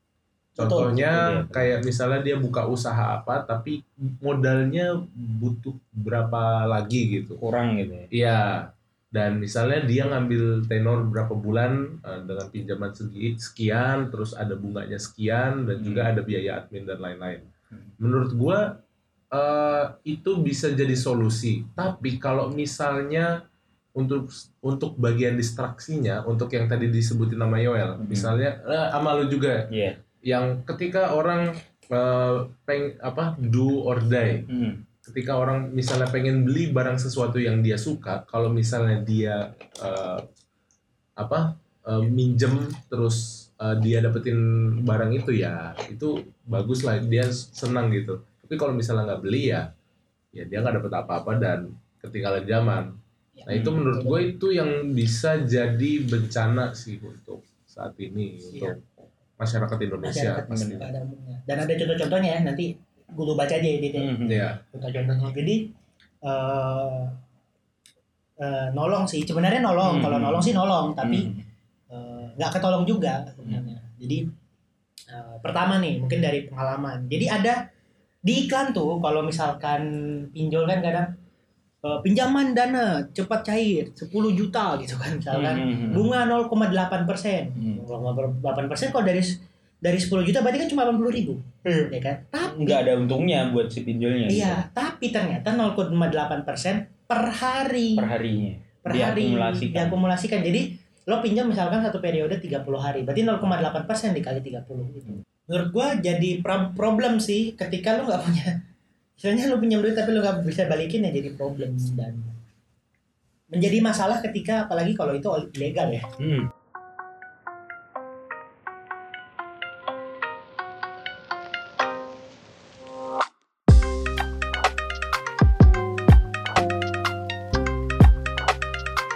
Contohnya Betul. kayak misalnya dia buka usaha apa, tapi modalnya butuh berapa lagi gitu. kurang gitu ya Iya. Dan misalnya dia ngambil tenor berapa bulan eh, dengan pinjaman segi sekian, terus ada bunganya sekian, dan Hmm. juga ada biaya admin dan lain-lain. Hmm. Menurut gua eh, itu bisa jadi solusi. Tapi kalau misalnya untuk untuk bagian distraksinya, untuk yang tadi disebutin nama Yoel, Hmm. misalnya eh, sama lu juga, iya yang ketika orang eh, peng apa do or die, Hmm. ketika orang misalnya pengen beli barang sesuatu yang dia suka kalau misalnya dia eh, apa eh, minjem terus eh, dia dapetin barang itu ya itu bagus lah dia senang gitu tapi kalau misalnya nggak beli ya ya dia nggak dapet apa-apa dan ketinggalan zaman nah Ya, itu menurut gue itu yang bisa jadi bencana sih untuk saat ini untuk masyarakat Indonesia Iya. Masyarakat pasti pada umumnya. Dan ada contoh-contohnya ya, nanti guru baca aja ya, Dede. Hmm. ya contoh-contohnya. Jadi eh eh, nolong sih, sebenarnya nolong. Hmm. Kalau nolong sih nolong, tapi Hmm. eh, nggak ketolong juga sebenarnya. Jadi eh, pertama nih, mungkin dari pengalaman. Jadi ada di iklan tuh, kalau misalkan pinjol kan kadang eh, pinjaman dana cepat cair 10 juta gitu kan misalkan. Hmm, hmm, hmm. bunga 0,8 persen. Hmm. 0,8 persen kalau dari dari 10 juta berarti kan cuma 80 ribu, ya kan? Tapi nggak ada untungnya buat si pinjolnya gitu. iya, tapi ternyata 0,8 persen per hari per, perharinya hari diakumulasikan. diakumulasikan. Jadi lo pinjam misalkan satu periode 30 hari, berarti 0,8 persen dikali 30 gitu. Menurut gua jadi pra- problem sih ketika lo nggak punya, misalnya lo pinjam duit tapi lo nggak bisa balikin ya jadi problem dan menjadi masalah ketika apalagi kalau itu ilegal ya. Hmm.